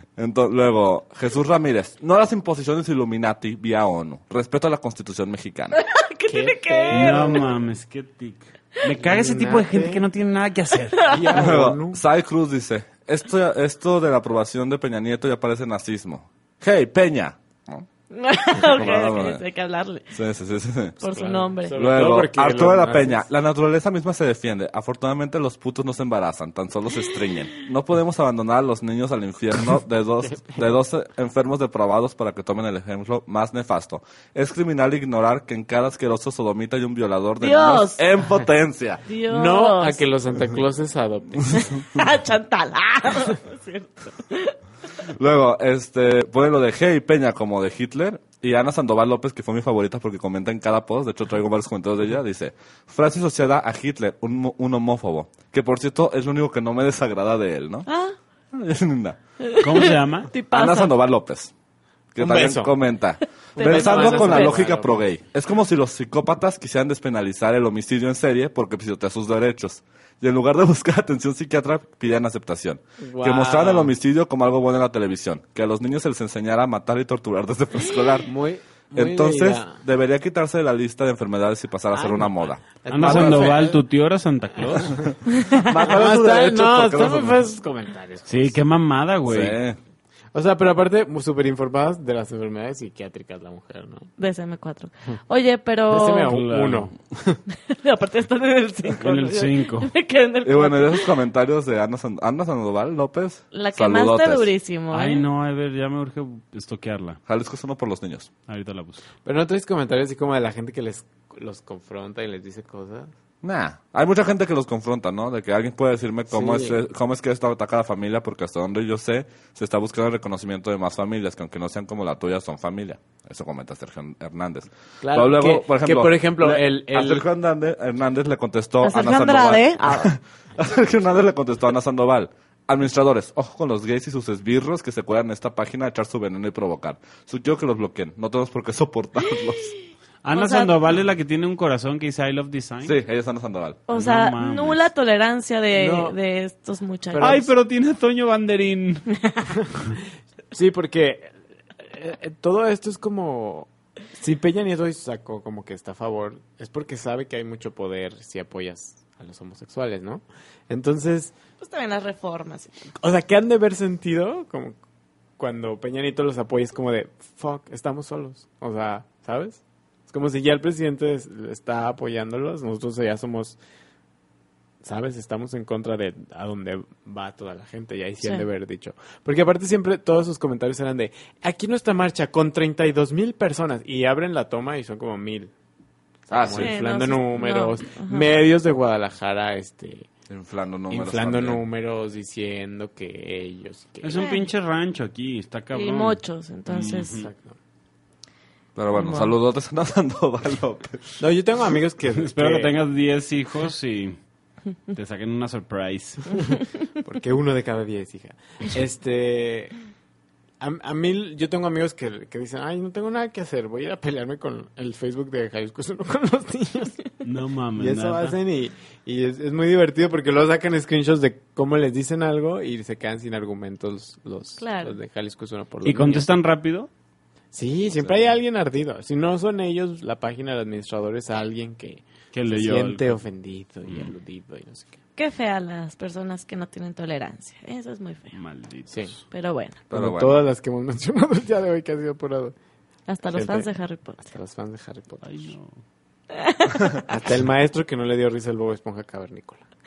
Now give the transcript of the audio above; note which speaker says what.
Speaker 1: Ento- luego, Jesús Ramírez. No las imposiciones Illuminati vía ONU. Respeto a la Constitución mexicana.
Speaker 2: ¿Qué, tiene que
Speaker 3: feo.
Speaker 2: ver?
Speaker 4: No mames, qué tic. Me caga ese tipo de gente que no tiene nada que hacer.
Speaker 1: luego, Sai Cruz dice, esto, esto de la aprobación de Peña Nieto ya parece nazismo. Hey, Peña. ¿No?
Speaker 2: ok, ok, hay que hablarle
Speaker 1: Sí, sí, sí, sí, sí.
Speaker 2: por su nombre.
Speaker 3: Sobre todo
Speaker 1: Luego,
Speaker 3: porque
Speaker 1: Arturo de
Speaker 3: los
Speaker 1: la Peña.
Speaker 3: nazis-
Speaker 1: La naturaleza misma se defiende. Afortunadamente los putos no se embarazan, tan solo se estriñen. No podemos abandonar a los niños al infierno de dos, de dos enfermos depravados para que tomen el ejemplo más nefasto. Es criminal ignorar que en cada asqueroso sodomita hay un violador de
Speaker 2: Dios.
Speaker 1: niños en potencia.
Speaker 2: Dios.
Speaker 3: No a que los Santa Clauses adopten.
Speaker 2: Chantal. Ah, es cierto.
Speaker 1: Luego, este, pone lo de Hey Peña como de Hitler. Y Ana Sandoval López, que fue mi favorita porque comenta en cada post, de hecho traigo varios comentarios de ella, dice, frase asociada a Hitler, un, mo- un homófobo, que por cierto es lo único que no me desagrada de él, ¿no?
Speaker 2: Ah,
Speaker 1: No.
Speaker 4: ¿Cómo se llama?
Speaker 2: tipazo.
Speaker 1: Ana Sandoval López, que
Speaker 3: Un
Speaker 1: también
Speaker 3: beso.
Speaker 1: comenta,
Speaker 2: Te
Speaker 1: pensando
Speaker 2: beso,
Speaker 1: con la
Speaker 2: beso.
Speaker 1: lógica pro gay, es como si los psicópatas quisieran despenalizar el homicidio en serie porque pisotea sus derechos. Y en lugar de buscar atención psiquiatra, pidían aceptación. Que
Speaker 3: Guau.
Speaker 1: mostraran el homicidio como algo bueno en la televisión. Que a los niños se les enseñara a matar y torturar desde preescolar.
Speaker 3: Muy Muy
Speaker 1: Entonces,
Speaker 3: leída.
Speaker 1: debería quitarse de la lista de enfermedades y pasar a ser una moda.
Speaker 4: Ana Sandoval, tu tío era Santa Claus.
Speaker 3: No, está- no,
Speaker 1: porque
Speaker 3: están
Speaker 1: no
Speaker 3: muy
Speaker 1: se-
Speaker 3: feos sus comentarios.
Speaker 4: Sí, qué mamada, güey.
Speaker 1: Sí.
Speaker 3: O sea, pero aparte, súper informadas de las enfermedades psiquiátricas la mujer, ¿no?
Speaker 2: DSM4. Oye, pero...
Speaker 3: Déseme a
Speaker 4: claro.
Speaker 3: un- uno.
Speaker 2: Aparte están en el 5.
Speaker 4: En el cinco.
Speaker 2: Me quedé en el
Speaker 1: Y bueno, y
Speaker 2: cuatro.
Speaker 1: de esos comentarios de Ana, San- Ana Sandoval López.
Speaker 2: La que
Speaker 1: saludotes.
Speaker 2: más durísimo. ¿eh?
Speaker 4: Ay, no, a ver, ya me urge estoquearla.
Speaker 1: Jalisco es uno por los niños.
Speaker 4: Ahorita la busco.
Speaker 3: Pero no traes comentarios así como de la gente que les los confronta y les dice cosas.
Speaker 1: Nah. Hay mucha gente que los confronta, ¿no? De que alguien puede decirme cómo,
Speaker 3: Sí.
Speaker 1: es, cómo es que esto ataca a la familia, porque hasta donde yo sé, se está buscando el reconocimiento de más familias, que aunque no sean como la tuya, son familia. Eso comenta Sergio Hernández.
Speaker 3: Claro,
Speaker 1: Pero luego,
Speaker 3: que- que, por ejemplo, el- el-
Speaker 1: a Sergio Hernández, Hernández le contestó
Speaker 2: A
Speaker 1: a
Speaker 2: Sergio
Speaker 1: Ana Sandoval.
Speaker 2: Andrade.
Speaker 1: a Sergio Hernández le contestó a Ana Sandoval. Administradores, ojo con los gays y sus esbirros que se cuelan en esta página a echar su veneno y provocar. Su- Yo que los bloqueen, no tenemos por qué soportarlos.
Speaker 4: Ana
Speaker 2: O sea-
Speaker 4: Sandoval es la que tiene un corazón que dice I love design.
Speaker 1: Sí, ella es Ana Sandoval.
Speaker 2: O sea,
Speaker 4: No mames.
Speaker 2: nula tolerancia de,
Speaker 3: No.
Speaker 2: de estos muchachos.
Speaker 3: Pero-
Speaker 4: Ay, pero tiene a Toño Banderín.
Speaker 3: Sí, porque eh, eh, todo esto es como... Si Peña Nieto hoy sacó como que está a favor, es porque sabe que hay mucho poder si apoyas a los homosexuales, ¿no? Entonces,
Speaker 2: Pues también las reformas.
Speaker 3: o sea, ¿qué han de ver sentido como cuando Peña Nieto los apoya? Es como de, fuck, estamos solos. O sea, ¿sabes? Es como si ya el presidente es- está apoyándolos, nosotros ya somos, ¿sabes? Estamos en contra de a dónde va toda la gente, ya ahí sí, han
Speaker 2: Sí.
Speaker 3: de haber dicho. Porque aparte siempre todos sus comentarios eran de, aquí nuestra marcha con 32 mil personas y abren la toma y son como mil.
Speaker 1: Ah,
Speaker 3: como
Speaker 1: sí.
Speaker 3: inflando
Speaker 2: Sí, no, sí,
Speaker 3: números,
Speaker 2: no, ajá.
Speaker 3: medios de Guadalajara, este,
Speaker 1: Inflando números.
Speaker 3: inflando
Speaker 1: también.
Speaker 3: números, diciendo que ellos, que
Speaker 4: Es un
Speaker 2: Bueno.
Speaker 4: pinche rancho aquí, está cabrón.
Speaker 2: Y muchos, entonces.
Speaker 3: Exacto.
Speaker 1: Pero bueno,
Speaker 2: Bueno.
Speaker 1: saludotes a Ana Sandoval López.
Speaker 3: No, yo tengo amigos que... este,
Speaker 4: Espero que tengas 10 hijos y te saquen una surprise.
Speaker 3: Porque uno de cada diez, hija. Este... A, a mí, yo tengo amigos que, que dicen, ay, no tengo nada que hacer, voy a ir a pelearme con el Facebook de Jalisco Solo con los niños.
Speaker 4: No mames.
Speaker 3: Y eso
Speaker 4: nada.
Speaker 3: hacen y, y es, es muy divertido porque luego sacan screenshots de cómo les dicen algo y se quedan sin argumentos los,
Speaker 2: Claro.
Speaker 3: los de Jalisco Solo por los
Speaker 4: ¿Y
Speaker 3: niños.
Speaker 4: contestan rápido?
Speaker 3: Sí, siempre hay alguien ardido. Si no son ellos, la página del administrador es alguien que
Speaker 4: Que
Speaker 3: se
Speaker 4: leyó
Speaker 3: siente
Speaker 4: algo.
Speaker 3: ofendido y aludido y no sé qué.
Speaker 2: Qué fea las personas que no tienen tolerancia. Eso es muy feo.
Speaker 4: Malditos.
Speaker 3: Sí.
Speaker 2: Pero bueno,
Speaker 1: Pero
Speaker 3: Como
Speaker 1: bueno.
Speaker 3: todas las que hemos mencionado el día de hoy que ha sido pura
Speaker 2: hasta los
Speaker 3: Gente.
Speaker 2: fans de Harry Potter.
Speaker 3: hasta los fans de Harry Potter.
Speaker 4: Ay, no.
Speaker 3: Hasta el maestro que no le dio risa al Bob Esponja Cavernícola.